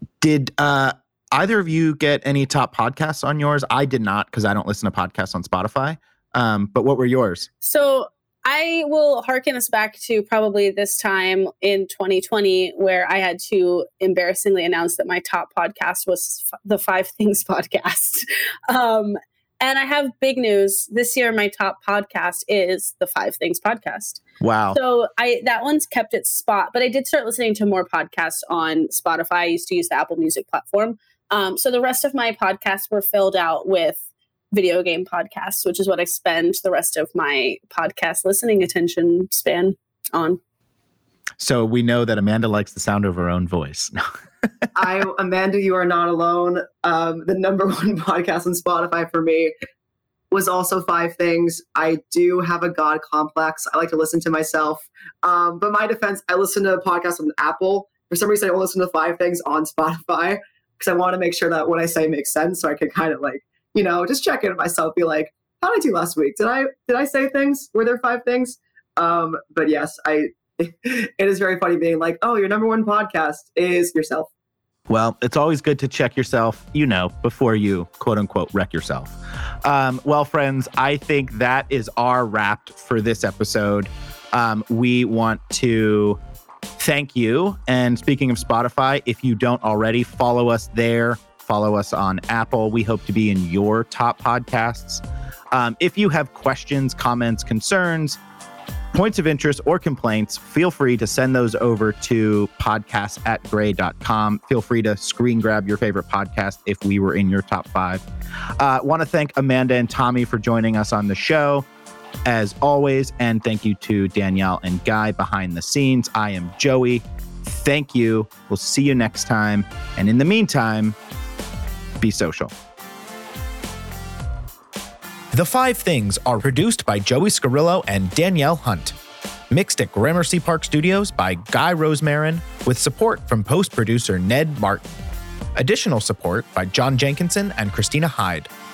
Did uh, either of you get any top podcasts on yours? I did not because I don't listen to podcasts on Spotify. Um, but what were yours? So I will harken us back to probably this time in 2020 where I had to embarrassingly announce that my top podcast was f- the Five Things podcast. Um, and I have big news. This year, my top podcast is the Five Things podcast. Wow. So I that one's kept its spot, but I did start listening to more podcasts on Spotify. I used to use the Apple Music platform. Um, so the rest of my podcasts were filled out with video game podcasts, which is what I spend the rest of my podcast listening attention span on. So we know that Amanda likes the sound of her own voice. I, Amanda, you are not alone. Um, the number one podcast on Spotify for me was also five things. I do have a God complex. I like to listen to myself. Um, but my defense, I listen to a podcast on Apple. For some reason, I don't listen to five things on Spotify because I want to make sure that what I say makes sense. So I can kind of like, you know, just check in myself, be like, how did I do last week? Did I did I say things? Were there five things? Um, but yes, I it is very funny being like, oh, your number one podcast is yourself. Well, it's always good to check yourself, you know, before you quote unquote wreck yourself. Um, well, friends, I think that is our wrap for this episode. Um, we want to thank you. And speaking of Spotify, if you don't already, follow us there. Follow us on Apple. We hope to be in your top podcasts. Um, if you have questions, comments, concerns, points of interest or complaints, feel free to send those over to podcast at grey.com. Feel free to screen grab your favorite podcast if we were in your top five. Uh, Want to thank Amanda and Tommy for joining us on the show. As always, and thank you to Danielle and Guy behind the scenes. I am Joey. Thank you. We'll see you next time. And in the meantime, be social. The Five Things are produced by Joey Scarillo and Danielle Hunt. Mixed at Gramercy Park Studios by Guy Rosemarin, with support from post producer Ned Martin. Additional support by John Jenkinson and Christina Hyde.